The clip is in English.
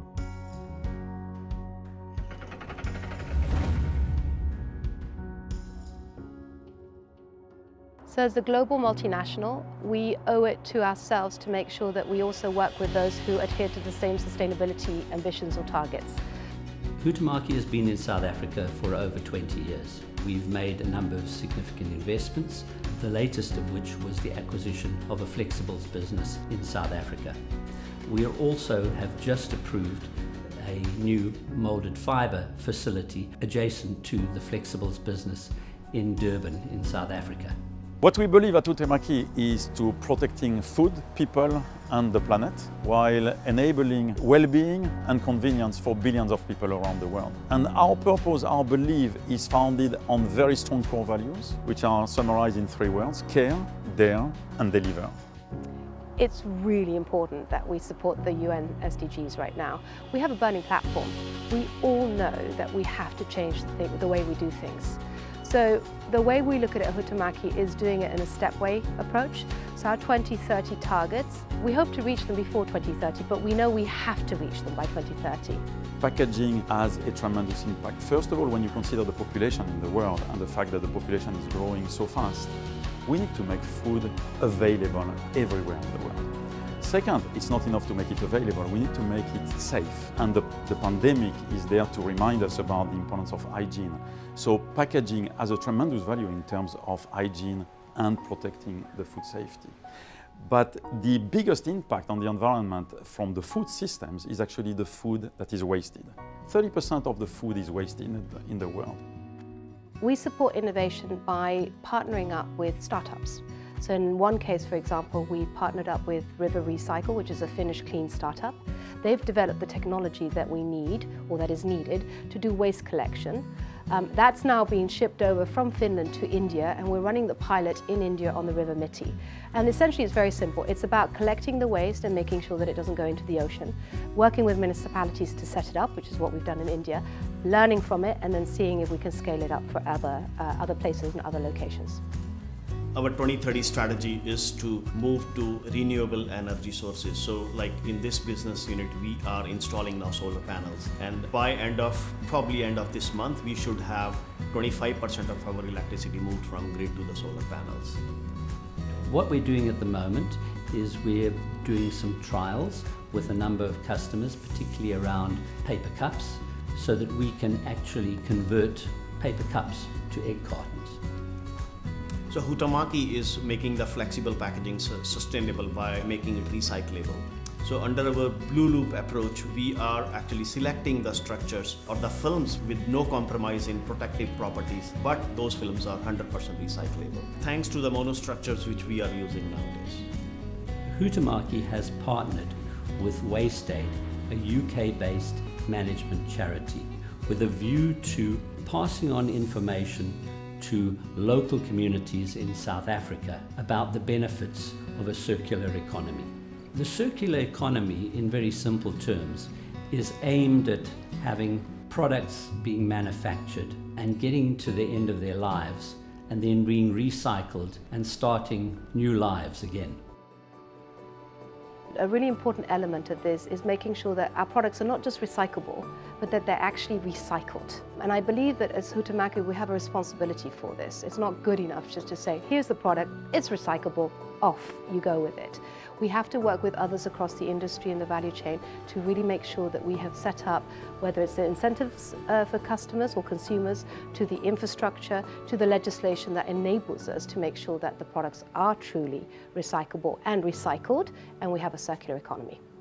So as a global multinational, we owe it to ourselves to make sure that we also work with those who adhere to the same sustainability ambitions or targets. Huhtamaki has been in South Africa for over 20 years. We've made a number of significant investments, the latest of which was the acquisition of a flexibles business in South Africa. We also have just approved a new molded fibre facility adjacent to the flexibles business in Durban in South Africa. What we believe at Huhtamaki is to protecting food, people and the planet while enabling well-being and convenience for billions of people around the world. And our purpose, our belief is founded on very strong core values which are summarized in three words, care, dare and deliver. It's really important that we support the UN SDGs right now. We have a burning platform. We all know that we have to change the, the way we do things. So the way we look at it at is doing it in a stepway approach. So our 2030 targets, we hope to reach them before 2030, but we know we have to reach them by 2030. Packaging has a tremendous impact. First of all, when you consider the population in the world and the fact that the population is growing so fast, we need to make food available everywhere in the world. Second, it's not enough to make it available, we need to make it safe. And the, the, pandemic is there to remind us about the importance of hygiene. So packaging has a tremendous value in terms of hygiene and protecting the food safety. But the biggest impact on the environment from the food systems is actually the food that is wasted. 30% of the food is wasted in the world. We support innovation by partnering up with startups. So in one case, for example, we partnered up with River Recycle, which is a Finnish clean startup. They've developed the technology that we need, or that is needed, to do waste collection. Um, that's now being shipped over from Finland to India and we're running the pilot in India on the River Mithi. And essentially it's very simple. It's about collecting the waste and making sure that it doesn't go into the ocean, working with municipalities to set it up, which is what we've done in India, learning from it and then seeing if we can scale it up for other, uh, other places and other locations our 2030 strategy is to move to renewable energy sources. So like in this business unit we are installing now solar panels. And by end of probably end of this month we should have 25% of our electricity moved from grid to the solar panels. What we're doing at the moment is we're doing some trials with a number of customers particularly around paper cups so that we can actually convert paper cups to egg cartons so Huhtamaki is making the flexible packaging sustainable by making it recyclable. So under our Blue Loop approach, we are actually selecting the structures or the films with no compromise in protective properties, but those films are 100% recyclable. Thanks to the monostructures which we are using nowadays. Huhtamaki has partnered with WasteAid, a UK-based management charity, with a view to passing on information to local communities in South Africa about the benefits of a circular economy. The circular economy, in very simple terms, is aimed at having products being manufactured and getting to the end of their lives and then being recycled and starting new lives again. A really important element of this is making sure that our products are not just recyclable, but that they're actually recycled. And I believe that as Huhtamaki, we have a responsibility for this. It's not good enough just to say, here's the product, it's recyclable, off you go with it. We have to work with others across the industry and the value chain to really make sure that we have set up, whether it's the incentives uh, for customers or consumers, to the infrastructure, to the legislation that enables us to make sure that the products are truly recyclable and recycled, and we have a circular economy.